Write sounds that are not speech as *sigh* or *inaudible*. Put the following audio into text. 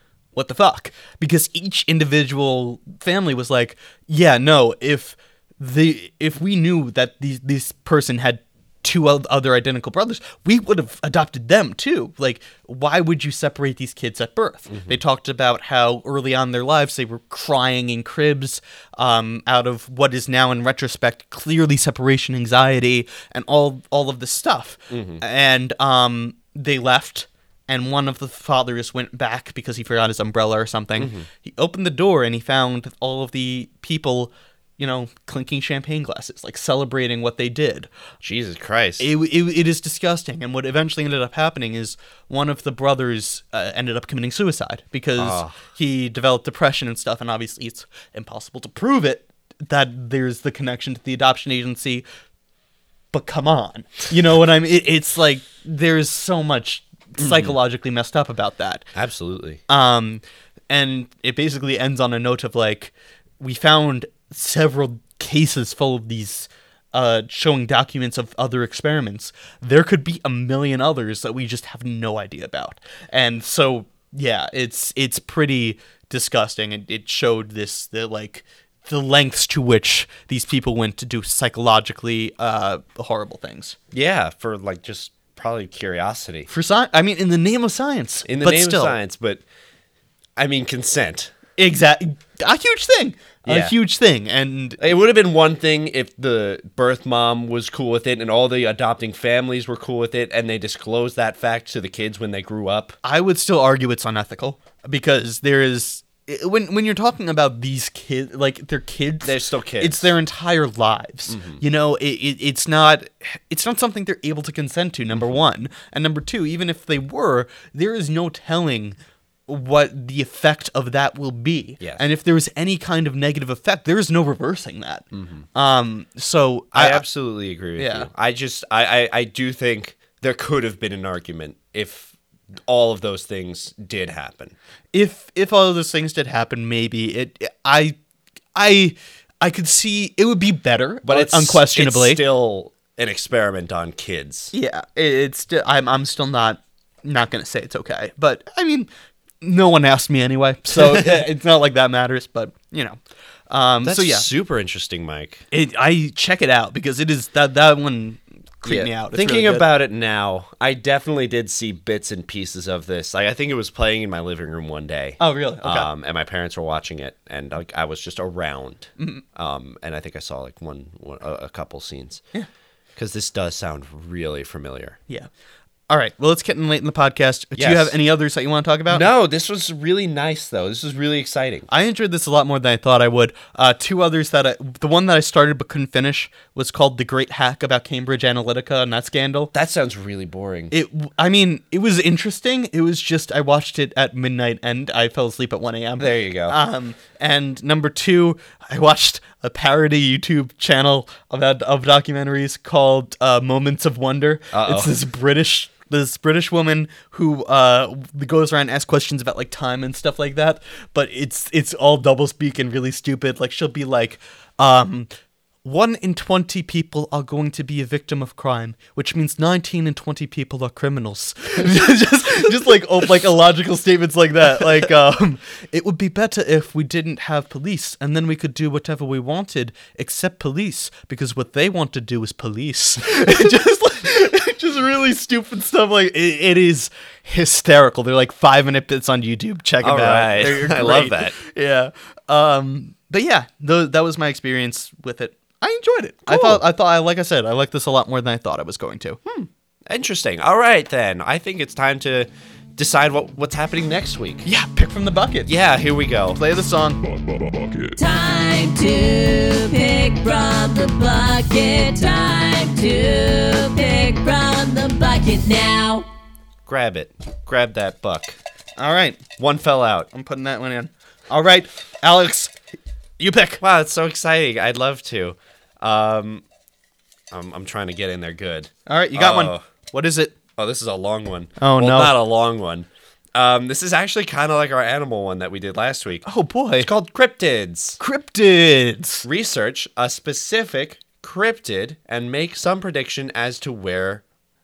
what the fuck? Because each individual family was like, yeah, no, if the if we knew that these this person had two o- other identical brothers, we would have adopted them too. Like, why would you separate these kids at birth? They talked about how early on in their lives they were crying in cribs um, out of what is now in retrospect clearly separation anxiety and all all of this stuff. And um, they left and one of the fathers went back because he forgot his umbrella or something. He opened the door and he found all of the people, you know, clinking champagne glasses, like celebrating what they did. Jesus Christ. It, it, it is disgusting. And what eventually ended up happening is one of the brothers uh, ended up committing suicide because he developed depression and stuff. And obviously, it's impossible to prove it that there's the connection to the adoption agency. But come on, you know what I mean? It, it's like there's so much psychologically messed up about that. Absolutely. Um, and it basically ends on a note of like, we found several cases full of these uh, showing documents of other experiments. There could be a million others that we just have no idea about. And so, yeah, it's it's pretty disgusting. It, it showed this the like the lengths to which these people went to do psychologically uh, horrible things yeah, for like just probably curiosity. for science. I mean, in the name of science, In the but name still, of science, but I mean consent. Exactly. A huge thing. A Yeah. huge thing. And It would have been one thing if the birth mom was cool with it and all the adopting families were cool with it and they disclosed that fact to the kids when they grew up. I would still argue it's unethical because there is i- when when you're talking about these kids, like they're kids, They're still kids. Mm-hmm. It's their entire lives. You know, it, it, it's not it's not something they're able to consent to. Mm-hmm. Number one, and number two, even if they were, there is no telling what the effect of that will be. Yes. And if there is any kind of negative effect, there is no reversing that. Um. So Mm-hmm. I, I absolutely agree with Yeah. you. I just I, I I do think there could have been an argument if all of those things did happen. if if all of those things did happen, maybe it I I I could see it would be better, But it's unquestionably. it's still an experiment on kids. yeah, it, it's still I'm I'm still not not gonna say it's okay, but I mean, no one asked me anyway, *laughs* so it's not like that matters. But you know, um, That's so yeah, super interesting, Mike. it, I check it out because it is that that one creeped me Yeah. out. It's Thinking really good. about it now, I definitely did see bits and pieces of this. Like I think it was playing in my living room one day. oh really okay Um, and my parents were watching it, and like I was just around. Um, and I think I saw like one, one a, a couple scenes. Yeah. Because this does sound really familiar. yeah. All right, well, it's getting late in the podcast. Do you Yes. have any others that you want to talk about? No, this was really nice though. This was really exciting. I enjoyed this a lot more than I thought I would. Uh, two others that I, the one that I started but couldn't finish was called "The Great Hack" about Cambridge Analytica and that scandal. That sounds really boring. It, I mean, it was interesting. It was just I watched it at midnight and I fell asleep at one a.m. There you go. Um, and number two, I watched a parody YouTube channel about of documentaries called uh, "Moments of Wonder." Uh-oh. It's this British this British woman who uh, goes around and asks questions about like time and stuff like that. But it's it's all double speak and really stupid. Like she'll be like, um, one in twenty people are going to be a victim of crime, which means nineteen in twenty people are criminals. *laughs* just just like oh, like illogical statements like that. Like um, it would be better if we didn't have police, and then we could do whatever we wanted except police, because what they want to do is police. *laughs* just like just really stupid stuff. Like it, it is hysterical. They're like five minute bits on YouTube. Check them All out. right. They're *laughs* I love great. that. Yeah. Um. But yeah, tho- that was my experience with it. I enjoyed it. I Cool. Hmm. thought. I thought. I like I said. I liked this a lot more than I thought I was going to. Interesting. All right, then. I think it's time to decide what what's happening next week. Yeah. Pick from the bucket. Yeah, here we go. Play the song. Bu- bu- bu- Bucket. Time to pick from the bucket. Time to pick from the bucket now. Grab it. Grab that buck. All right. One fell out. I'm putting that one in. All right, Alex, you pick. Wow, it's so exciting. I'd love to. Um, I'm, I'm trying to get in there good. All right, you got one. Oh. What is it? Oh, this is a long one. Oh, Well, no. not a long one. Um, this is actually kind of like our animal one that we did last week. Oh boy, It's called cryptids. cryptids. research a specific cryptid and make some prediction as to where